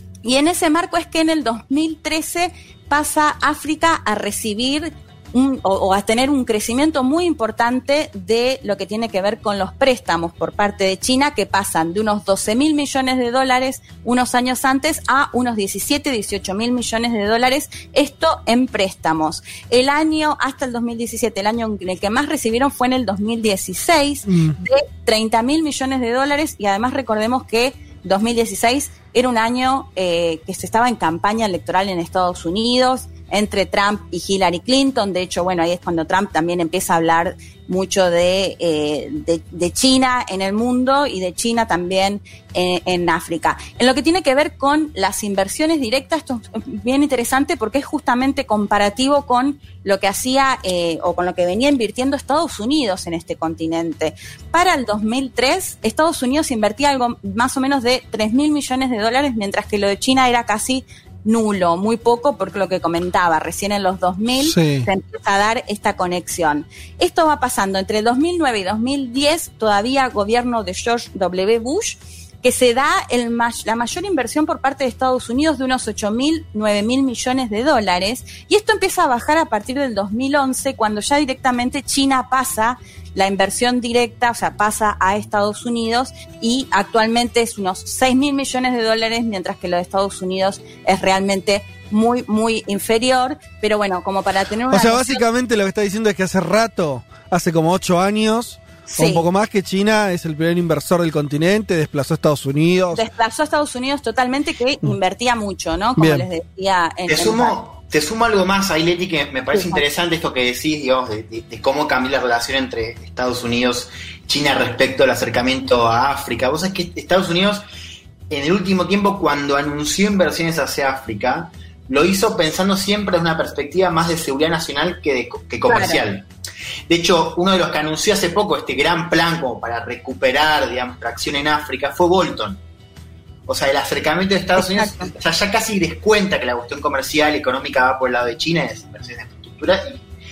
Y en ese marco es que en el 2013 pasa África a recibir o, a tener un crecimiento muy importante de lo que tiene que ver con los préstamos por parte de China, que pasan de unos 12 mil millones de dólares unos años antes a unos 17, 18 mil millones de dólares, esto en préstamos. El año hasta el 2017, el año en el que más recibieron fue en el 2016, mm. de 30 mil millones de dólares, y además recordemos que 2016 era un año eh, que se estaba en campaña electoral en Estados Unidos, entre Trump y Hillary Clinton. De hecho, bueno, ahí es cuando Trump también empieza a hablar mucho de, eh, de, China en el mundo y de China también en, África. En lo que tiene que ver con las inversiones directas, esto es bien interesante porque es justamente comparativo con lo que hacía eh, o con lo que venía invirtiendo Estados Unidos en este continente. Para el 2003, Estados Unidos invertía algo más o menos de 3 mil millones de dólares, mientras que lo de China era casi nulo, muy poco, porque lo que comentaba, recién en los 2000 se empieza a dar esta conexión. Esto va pasando entre 2009 y 2010, todavía gobierno de George W. Bush, que se da el la mayor inversión por parte de Estados Unidos de unos 8 mil, 9 mil millones de dólares. Y esto empieza a bajar a partir del 2011, cuando ya directamente China pasa la inversión directa, o sea, pasa a Estados Unidos y actualmente es unos 6 mil millones de dólares, mientras que lo de Estados Unidos es realmente muy, muy inferior. Pero bueno, como para tener una. O sea, básicamente lo que está diciendo es que hace rato, hace como 8 años, un poco más que China es el primer inversor del continente, desplazó a Estados Unidos. Desplazó a Estados Unidos totalmente, que mm. invertía mucho, ¿no? Como les decía en Te sumo, te sumo algo más ahí, Leti, que me parece interesante esto que decís, digamos, de, cómo cambió la relación entre Estados Unidos y China respecto al acercamiento a África. Vos sabés que Estados Unidos, en el último tiempo, cuando anunció inversiones hacia África, lo hizo pensando siempre en una perspectiva más de seguridad nacional que, que comercial. De hecho, uno de los que anunció hace poco este gran plan como para recuperar, digamos, tracción en África fue Bolton. O sea, el acercamiento de Estados Unidos, ya, ya casi descuenta que la cuestión comercial y económica va por el lado de China, es inversiones en infraestructura, y